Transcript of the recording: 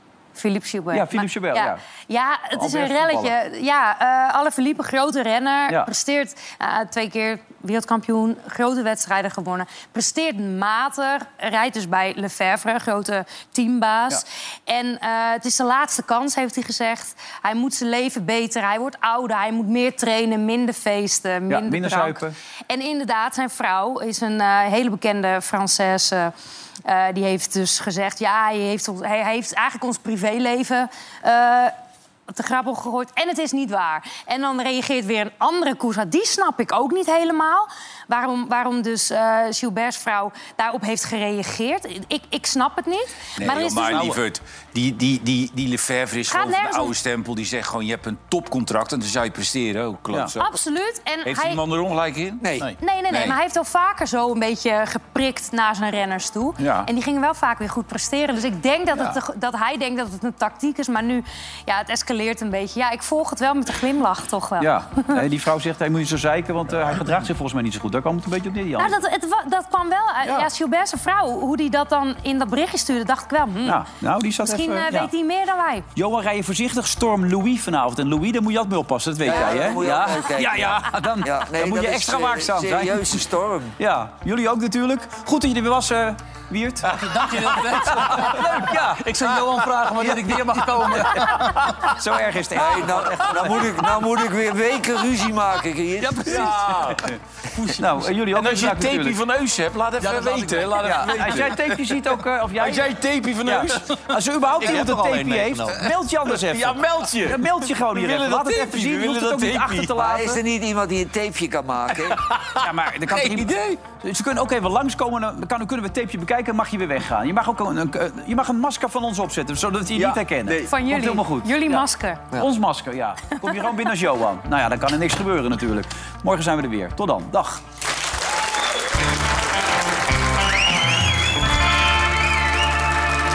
Philippe Gilbert. Ja, Philippe Gilbert, Maar- ja. Ja, het is een Albert relletje. voetballer. Ja, eh alle verliepen, grote renner. Ja. Presteert eh, twee keer wereldkampioen, grote wedstrijden gewonnen. Presteert matig, rijdt dus bij Lefebvre, grote teambaas. En eh, het is de laatste kans, heeft hij gezegd. Hij moet zijn leven beter, hij wordt ouder, hij moet meer trainen, minder feesten, minder, ja, minder drank. zuipen. En inderdaad, zijn vrouw is een eh, hele bekende Française. Eh, die heeft dus gezegd: ja, hij heeft, ons- hij, hij heeft eigenlijk ons privéleven. eh te grappel gegooid en het is niet waar. En dan reageert weer een andere Koesa. Die snap ik ook niet helemaal. Waarom, waarom dus eh Gilbert's vrouw daarop heeft gereageerd. Ik, ik snap het niet. Nee, er maar, is dus- maar lieverd, die, die, die, die Lefebvre is Gaat gewoon van de nergens om. oude stempel. Die zegt gewoon, je hebt een topcontract en dan zou je presteren. Oh, klootzak. Absoluut. En Heeft hij... die man er ongelijk in? Nee. Nee, nee, maar hij heeft al vaker zo een beetje geprikt naar zijn renners toe. Ja. En die gingen wel vaak weer goed presteren. Dus ik denk dat, Ja. het, dat hij denkt dat het een tactiek is. Maar nu, ja, het escaleert een beetje. Ja, ik volg het wel met een glimlach toch wel. Ja, Nee, die vrouw zegt, hij moet niet zo zeiken, want eh, hij gedraagt zich volgens mij niet zo goed. Daar kwam het een beetje op neer, die Nou, andere. dat, het, wa- dat kwam wel uit. Ja, Gilbert's vrouw, hoe die dat dan in dat berichtje stuurde, dacht ik wel. hm, Ja, nou, die zat Misschien even, eh, ja. weet hij meer dan wij. Johan, rij je voorzij storm Louis vanavond. En Louis, daar moet je altijd mee oppassen, dat weet Ja, jij, ja, hè? daar moet je ja. altijd mee kijken, ja, ja, ja. dan, Ja, nee, dan moet je dat is, extra eh, waakzaam zijn. serieuze storm. Ja, jullie ook natuurlijk. Goed dat je er weer was, eh, Wiert. Dank je wel. Leuk, ja. Ik zou Johan vragen wanneer ik weer mag komen. Zo erg is het echt. Nee, nou, nou, moet ik, nou moet ik weer weken ruzie maken, Geert. Ja, precies. Nou, en jullie ook. En als je een bedankt tapie natuurlijk. van Eus hebt, laat even Ja, dat laat ik weten. weten. Laat Ja. even weten. Als jij een tapeje ziet ook, eh, of jij... Als jij een tapie van Ja. Eus... Als er überhaupt Ik iemand heb een er al tapie één heeft, meegenomen. meld je anders even. Ja, meld je. Ja, meld je gewoon We hier willen even. dat Laat het tapie, even zien, we je hoeft het willen ook dat niet tapie. achter te Maar is er laten. niet iemand die een tapeje kan maken? Ja, maar er kan Geen toch iemand- Ze kunnen ook even langskomen, dan kan, kunnen we het tapeje bekijken en mag je weer weggaan. Je mag ook een, een- je mag een masker van ons opzetten, zodat we je niet herkennen. Van Komt jullie. helemaal goed. Jullie Ja. masker. Ons masker, ja. Kom je gewoon binnen als Johan. Nou ja, dan kan er niks gebeuren natuurlijk. Morgen zijn we er weer. Tot dan. Dag.